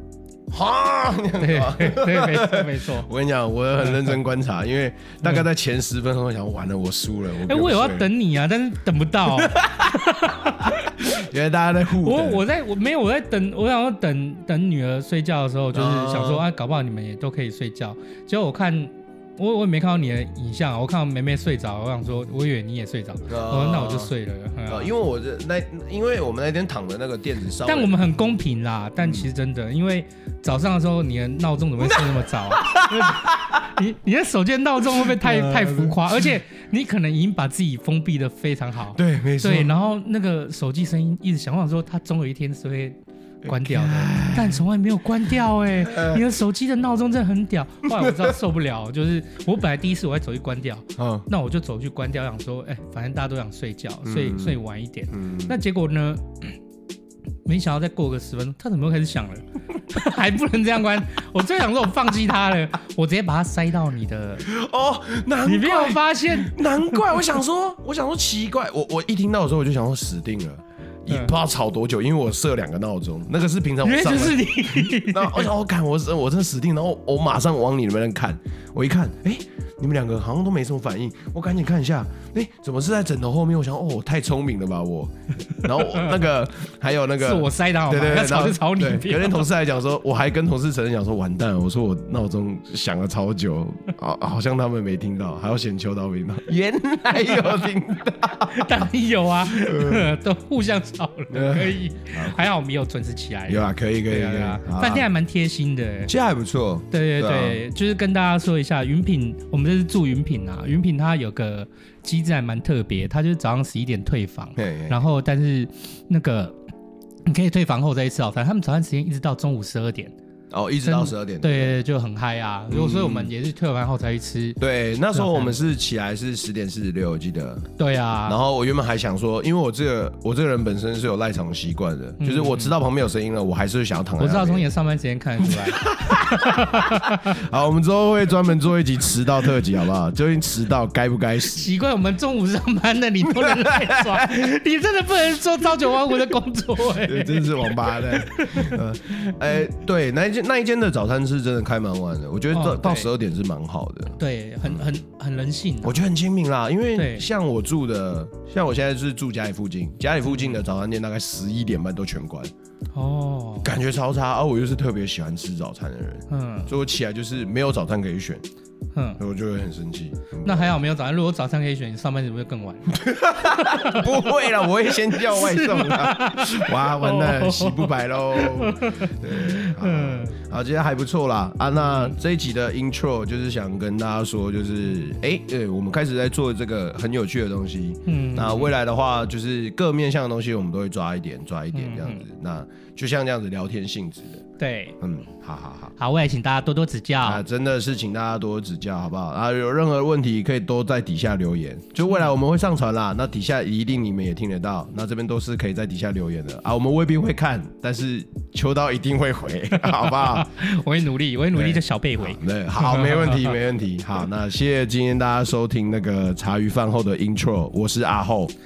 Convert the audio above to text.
吼那样子 对吗？对，没错没错。 我跟你讲，我很认真观察，因为大概在前十分钟，我想完了，我输了。嗯哎、不我有要睡了，等你啊，但是等不 到。原来大家在互我等我在我没有我在等，我想要等等女儿睡觉的时候，就是哦想 说啊，搞不好你们也都可以睡觉。结果我看我我也没看到你的影像啊，我看到梅梅睡着，我想说我以为你也睡着，哦哦，那我就睡了。嗯呃，因为我的那，因为我们那天躺的那个垫子上，但我们嗯很公平啦，但其实真的，因为早上的时候你的闹钟怎么会设那么早、啊？ 你你的手机的闹钟会不会太太浮夸？而且你可能已经把自己封闭的非常好，对，没错，对，然后那个手机声音一直响，我想说它总有一天是会关掉的，哎但从来没有关掉 哎、呃你的手机的闹钟真的很屌，后来我知道受不了，就是我本来第一次我还走去关掉，嗯那我就走去关掉，想说哎、反正大家都想睡觉，嗯睡睡晚一点。嗯，那结果呢？ 没想到再过个十分钟，它怎么又开始响了？ 还不能这样关。我最想说，我放弃它了，我直接把它塞到你的，哦，难你没有怪，发现？难怪，我想说， 我想说奇怪，我我一听到的时候我就想说死定了，嗯也不知道吵多久，因为我设两个闹钟，那个是平常我原来哦上 就班是哦你。然后我想我看我真我真死定，然后我马上往你那边看，我一看，哎、你们两个好像都没什么反应，我赶紧看一下，哎、怎么是在枕头后面？我想，哦，我太聪明了吧我。然后我那个还有那个 是我塞的好吗？对对对，要吵就吵你然后不对要有天同事还讲说，我还跟同事承认讲说，完蛋了，我说我闹钟响了超久，好，好像他们没听到，还要显秋刀没听到，原来 有听到。 当然有啊，嗯 都互相吵了，呃可以。 还好我们有准时起来。有啊，可以可以对啊，可对啊以，好啊饭店还蛮贴心的。其实还不错，对对对啊对，就是跟大家说一下，云品，我们这是住云品啊。云品它有个机制还蛮特别，它就是早上十一点退房，嘿嘿然后但是那个你可以退房后再去吃早餐，他们早餐时间一直到中午十二点，哦，一直到十二点。对对，对就很嗨啊。如果所以我们也是退完后才去吃，对，那时候我们是起来是十点四十六，我记得。对啊，然后我原本还想说，因为我这个我这个人本身是有赖床习惯的，就是我知道旁边有声音了，我还是会想要躺在嗯我知那道边。从你的上班时间看得出来，好，我们之后会专门做一集迟到特辑，好不好？究竟迟到该不该死？奇怪，我们中午上班的你不能赖 床，你真的不能做朝九晚五的工作哎、对真是王八蛋。呃，哎，对，那一间那一间的早餐是真的开蛮晚的，我觉得到哦对到十二点是蛮好的。对，很很很人性、啊我。觉得很亲民啦，因为对像我住的，像我现在是住家里附近，家里附近的早餐店大概十一点半都全关，哦，感觉超差。而、啊我又是特别喜欢吃早餐的人，嗯所以我起来就是没有早餐可以选，嗯，所以我就会很生气。那还好没有早上，如果早上可以选，你上班是不是更晚？不会啦，我会先叫外送啦。哇，完蛋，哦洗不白喽。对，好嗯，好，今天还不错啦。啊，那这一集的 intro 就是想跟大家说，就是哎，对，我们开始在做这个很有趣的东西。嗯那未来的话，就是各面向的东西，我们都会抓一点，抓一点这样子。那就像这样子聊天性质的，对，嗯，好好好。好，我也请大家多多指教。啊，真的是请大家多指教，好不好？啊，有任何问题可以都在底下留言，就未来我们会上传啦。那底下一定你们也听得到，那这边都是可以在底下留言的啊。我们未必会看，但是秋刀一定会回， 好不好？我会努力，我会努力对这小背回。对，好，没问 题，没问题。好，那谢谢今天大家收听那个茶余饭后的 intro，我是阿厚，